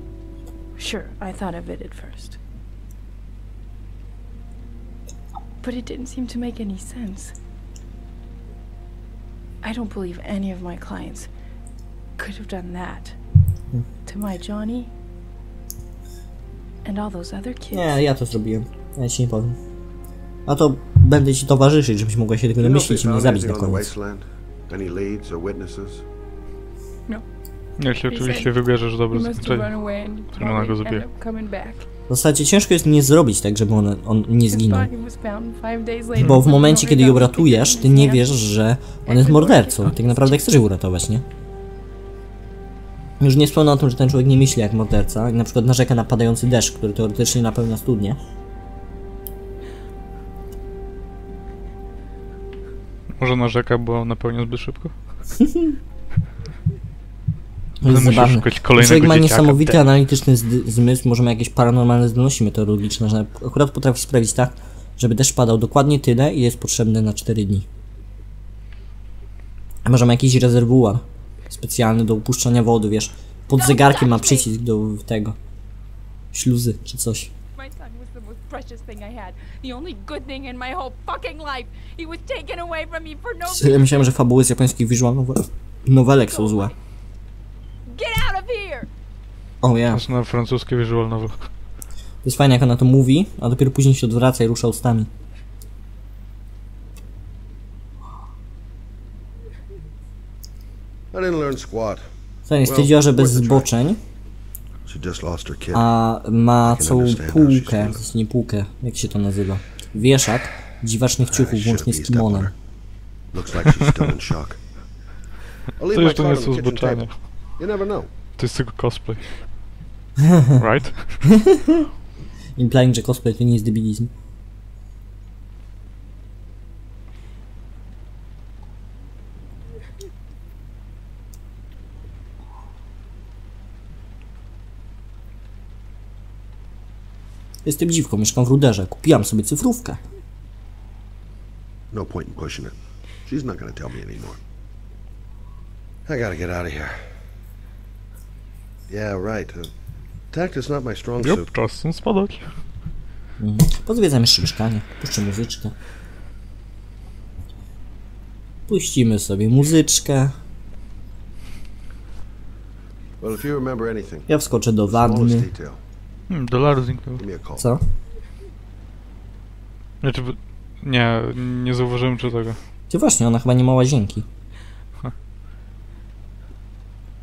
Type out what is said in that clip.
Sure, I thought of it at first. But it didn't seem to make any sense. I don't believe any of my clients could have done that to my Johnny and all those other kids. Nie, ja to zrobiłem. Ja ci nie powiem. A to będę ci towarzyszyć, żebyś mogła się tego domyślić i mnie zabić na koniec. wasteland? Jeśli oczywiście wybierzesz dobre zakończenie. To ona go zabije. W zasadzie ciężko jest nie zrobić tak, żeby on, on nie zginął. Bo w momencie, kiedy ją ratujesz, ty nie wiesz, że on jest mordercą. Tak naprawdę chcesz ją uratować, nie? Już nie wspomnę o tym, że ten człowiek nie myśli jak morderca i na przykład narzeka na padający deszcz, który teoretycznie napełnia studnię. Może narzeka, bo napełnia zbyt szybko? To jest Musisz szukać kolejnego Człowiek ma niesamowity analityczny zdy- zmysł, może ma jakieś paranormalne zdolności meteorologiczne, że akurat potrafi sprawić tak, żeby deszcz padał dokładnie tyle i jest potrzebny na 4 dni. A może ma jakiś rezerwuar specjalny do upuszczania wody, wiesz. Pod zegarkiem ma przycisk do tego. Śluzy czy coś. Precious thing I had. The only good thing in my whole fucking life. He was taken away from me for no myślałem, że fabuły z japońskich visual novel nowelek są złe. Get out of here! O ja. Patrz na francuskie visual novel. To jest fajne jak ona to mówi, a dopiero później się odwraca i rusza ustami. I didn't learn squat. Fajnie, stwierdziła, że bez zboczeń, She just lost her kid. a ma całą półkę, nie półkę, jak się to nazywa? Wieszak dziwacznych ciuchów, Should've łącznie z kimonem. To już to nie są zboczenia. You never know. To jest tylko cosplay. right? Implying, że cosplay to nie jest debilizm. Jestem dziwką, mieszkam w Ruderze. Kupiłam sobie cyfrówkę. No point in pushing it. She's not gonna tell me anymore. I gotta get out of here. Yeah, right. Tact is not my strong suit. Jop, czas są spadać. Pozwiedzam jeszcze mieszkanie. Puszczę muzyczkę. Puścimy sobie muzyczkę. Well, if you remember anything, Ja wskoczę do smallest wanny. detail, Hmm, a call. Co? Znaczy, nie, nie zauważyłem czy tego. Ty właśnie, ona chyba nie ma łazienki.